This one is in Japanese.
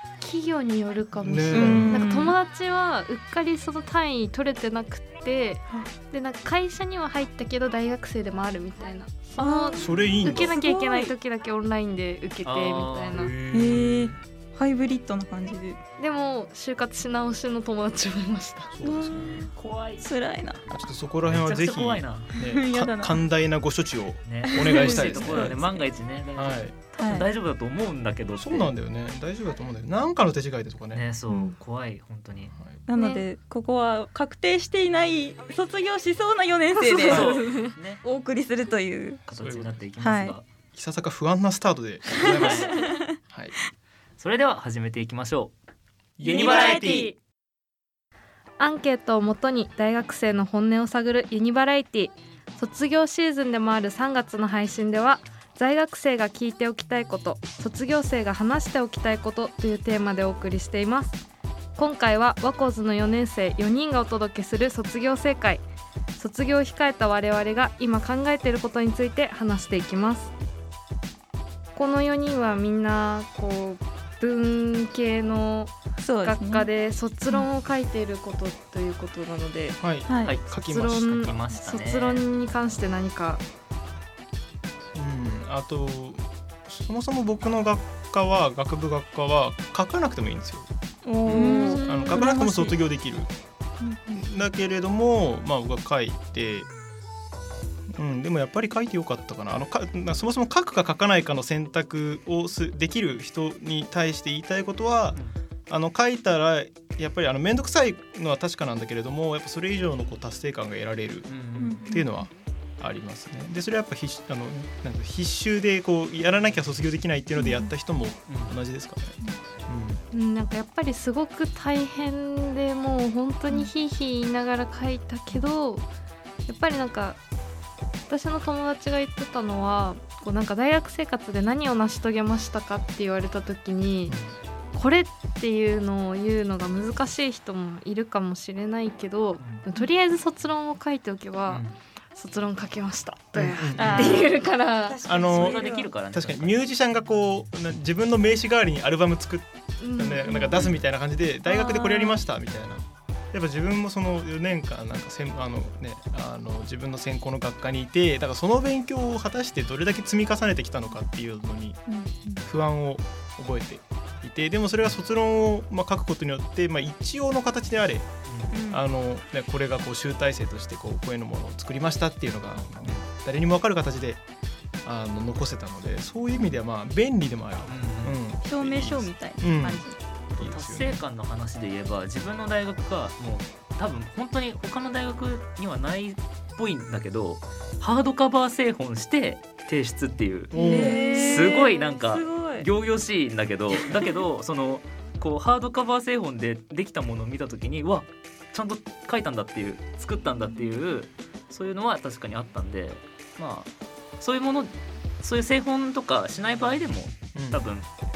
企業によるかもしれない、ねえ。なんか友達はうっかりその単位取れてなくてでなんか会社には入ったけど大学生でもあるみたいな。そのそれいいんだ。受けなきゃいけない時だけオンラインで受けてみたいな。へえハイブリッドな感じで。でも就活し直しの友達もいました。そうですね。怖い。辛いな。ちょっとそこら辺はぜひ、な。ね、やだな。か寛大なご処置をね。お願いしたいですね。ところだね。万が一ね。大丈夫はい。多分大丈夫だと思うんだけどそうなんだよね。大丈夫だと思うんだよなんかの手違いでとかね。ねそう、うん怖い本当に。はい。なので、ここは確定していない卒業しそうな4年生でそうね。お送りするという。形になっていきますが、はい。ささか不安なスタートでございます。はいそれでは始めていきましょう。ユニバラエティ。アンケートをもとに大学生の本音を探るユニバラエティ。卒業シーズンでもある3月の配信では在学生が聞いておきたいこと卒業生が話しておきたいことというテーマでお送りしています。今回はワコーズの4年生4人がお届けする卒業生会。卒業を控えた我々が今考えていることについて話していきます。この4人はみんなこう文系の。学科で卒論を書いていることということなので、はい。はい。はい。書き卒ました論書きましたね。卒論に関して何か。うん。あとそもそも僕の学科は学部学科は書かなくてもいいんですよ。あの書かなくても卒業できる。うん。だけれどもまあ僕は書いてうん、でもやっぱり書いてよかったかな。あのかまあそもそも書くか書かないかの選択をすできる人に対して言いたいことは、あの書いたらやっぱりあの面倒くさいのは確かなんだけれどもやっぱそれ以上のこう達成感が得られるうんっていうのはありますね。でそれはやっぱ必死あのなんか必修でこうやらなきゃ卒業できないっていうのでやった人も同じですかね。うん。なんかやっぱりすごく大変でもう本当にひいひい言いながら書いたけどやっぱりなんか私の友達が言ってたのはこうなんか大学生活で何を成し遂げましたかって言われた時にこれっていうのを言うのが難しい人もいるかもしれないけどとりあえず卒論を書いておけば卒論書けました。って言えるからあそのれができるからね。確かに。ミュージシャンがこうな自分の名刺代わりにアルバム作っうん。ね、なんか出すみたいな感じで大学でこれやりましたみたいなやっぱ自分もその4年間なんかせんあの、ね、あの自分の専攻の学科にいてだからその勉強を果たしてどれだけ積み重ねてきたのかっていうのに不安を覚えていてでもそれが卒論を、まあ、書くことによって、まあ、一応の形であれあの、ね、これがこう集大成としてこうこういうのものを作りましたっていうのが、ね、誰にも分かる形であの残せたのでそういう意味ではまあ便利でもある。うん。うん。証明書みたいうんな感じ、いいで達すよね成感の話で言えば自分の大学がもう多分本当に他の大学にはないっぽいんだけどハードカバー製本して提出っていう。すごいなんか仰々しいんだけど だけどそのこうハードカバー製本でできたものを見た時にうわちゃんと書いたんだっていう作ったんだっていうそういうのは確かにあったんでまあそういうものそういう製本とかしない場合でもうん。多分